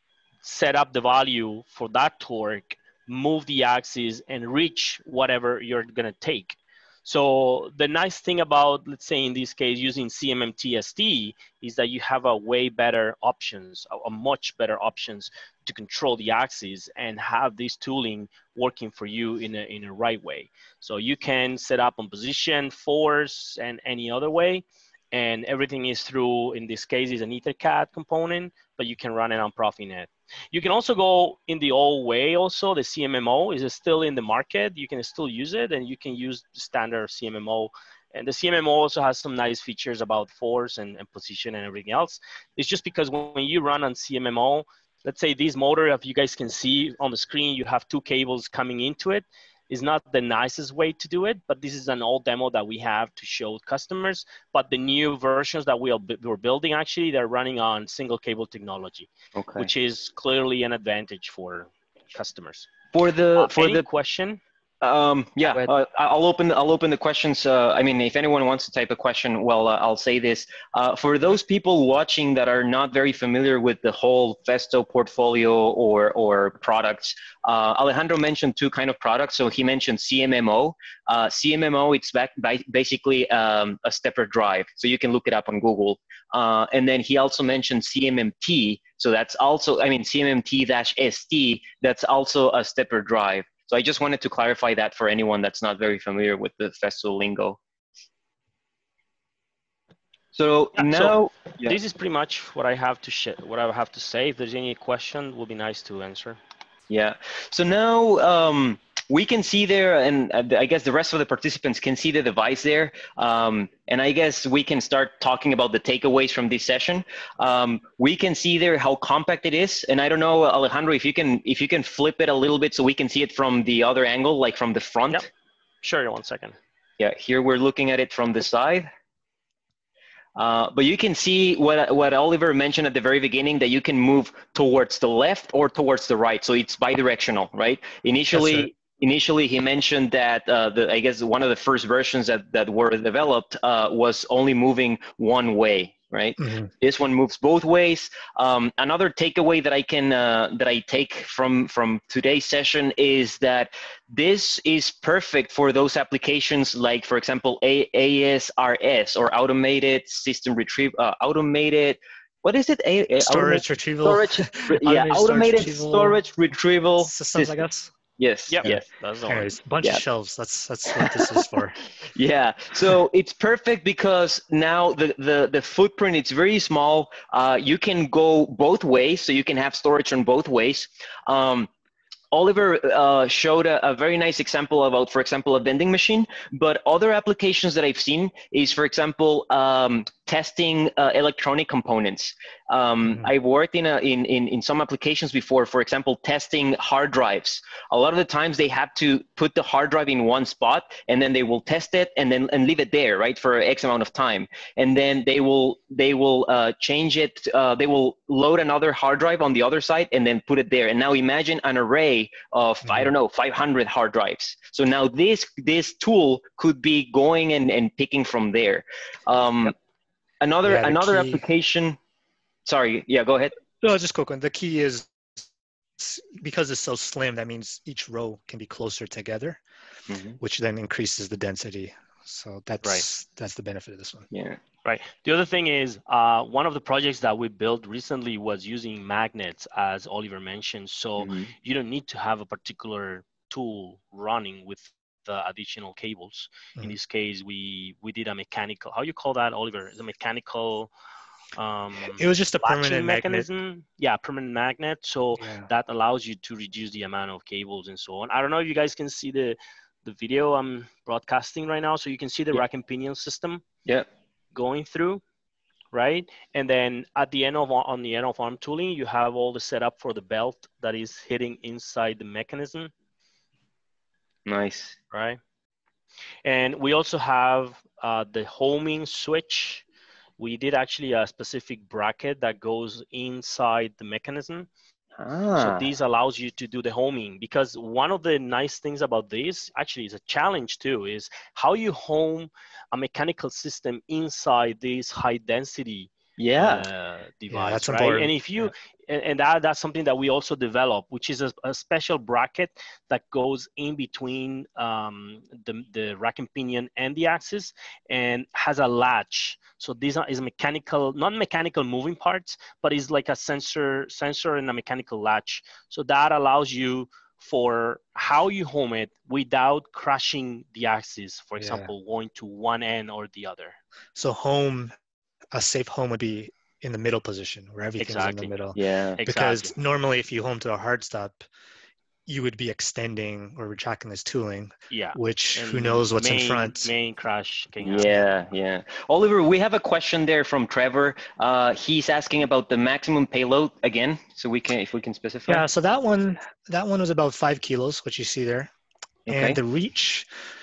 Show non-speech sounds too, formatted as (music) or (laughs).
set up the value for that torque, move the axis and reach whatever you're gonna take. So the nice thing about, let's say in this case, using CMMT-ST is that you have a way better options, a, a, much better options to control the axes and have this tooling working for you in a, in a right way. So you can set up on position, force, and any other way. And everything is through, in this case, is an EtherCAT component, but you can run it on Profinet. You can also go in the old way also, the CMMO is still in the market. You can still use it and you can use standard CMMO. And the CMMO also has some nice features about force and, and position and everything else. It's just because when you run on CMMO, let's say this motor, if you guys can see on the screen, you have two cables coming into it is not the nicest way to do it, but this is an old demo that we have to show customers. But the new versions that we are, we're building, actually, they're running on single cable technology, okay. which is clearly an advantage for customers. For the uh, for the question, um, yeah, uh, I'll open. I'll open the questions. Uh, I mean, if anyone wants to type a question, well, uh, I'll say this. Uh, for those people watching that are not very familiar with the whole Festo portfolio or or products, uh, Alejandro mentioned two kind of products. So he mentioned CMMO. Uh, CMMO, it's back by basically um, a stepper drive. So you can look it up on Google. Uh and then he also mentioned CMMT. So that's also, I mean, CMMT-ST. That's also a stepper drive. So I just wanted to clarify that for anyone that's not very familiar with the Festo lingo. So yeah, now, so yeah. this is pretty much what I have to what I have to say. If there's any question, will be nice to answer. Yeah. So now um, we can see there, and uh, I guess the rest of the participants can see the device there. Um, and I guess we can start talking about the takeaways from this session. Um, we can see there how compact it is. And I don't know, Alejandro, if you can if you can flip it a little bit so we can see it from the other angle, like from the front. Yep. Sure, one second. Yeah, here we're looking at it from the side. Uh, but you can see what, what Oliver mentioned at the very beginning that you can move towards the left or towards the right. So it's bidirectional, right? Initially, right initially he mentioned that uh, the, I guess one of the first versions that, that were developed uh, was only moving one way, right? Mm-hmm. This one moves both ways. Um, another takeaway that I can uh, that I take from from today's session is that this is perfect for those applications like, for example, A- ASRS or automated system retrieve, uh, automated what is it? A, storage retrieval. Storage, (laughs) yeah, automated, automated storage retrieval, storage retrieval systems, system. I guess. Yes. Yep. Yes. That's Anyways, a bunch yep. of shelves. That's that's what this is for. (laughs) yeah. So it's perfect because now the the the footprint it's very small. Uh, you can go both ways, so you can have storage on both ways. Um, Oliver uh, showed a, a, very nice example about, for example, a vending machine. But other applications that I've seen is, for example, um, testing uh, electronic components. Um, mm-hmm. I've worked in, a, in, in, in some applications before, for example, testing hard drives. A lot of the times they have to put the hard drive in one spot and then they will test it and then and leave it there, right, for X amount of time. And then they will they will uh, change it. Uh, they will load another hard drive on the other side and then put it there. And now imagine an array of mm-hmm. I don't know 500 hard drives. So now this this tool could be going and, and picking from there. Um, yep. Another yeah, another key... application. Sorry, yeah, go ahead. No, just quick one. The key is because it's so slim. That means each row can be closer together, mm-hmm. which then increases the density. So that's right. that's the benefit of this one. Yeah. Right. The other thing is, uh, one of the projects that we built recently was using magnets, as Oliver mentioned. So mm-hmm. you don't need to have a particular tool running with the additional cables. Mm-hmm. In this case, we we did a mechanical. How you call that, Oliver? The mechanical. Um, it was just a permanent mechanism. Magnet. Yeah, permanent magnet. So yeah. that allows you to reduce the amount of cables and so on. I don't know if you guys can see the the video I'm broadcasting right now. So you can see the yeah. rack and pinion system. Yeah. Going through right? And then at the end of on the end of arm tooling, you have all the setup for the belt that is hitting inside the mechanism. Nice. Right. And we also have uh, the homing switch. We did actually a specific bracket that goes inside the mechanism. Ah. So this allows you to do the homing because one of the nice things about this actually is a challenge too is how you home a mechanical system inside this high density yeah. Uh, device yeah, that's right? and if you yeah. and, that that's something that we also develop which is a, a special bracket that goes in between um, the, the rack and pinion and the axis and has a latch. So these are is mechanical not mechanical moving parts but is like a sensor sensor and a mechanical latch. So that allows you for how you home it without crashing the axis for example yeah. going to one end or the other. So home a safe home would be in the middle position where everything's exactly. in the middle. Yeah. Exactly. Because normally if you home to a hard stop, you would be extending or retracting this tooling. Yeah. Which and who knows what's main, in front. Main crash. Yeah, yeah. Oliver, we have a question there from Trevor. Uh, he's asking about the maximum payload again. So we can, if we can specify. Yeah. So that one, that one was about five kilos, which you see there, okay. and the reach,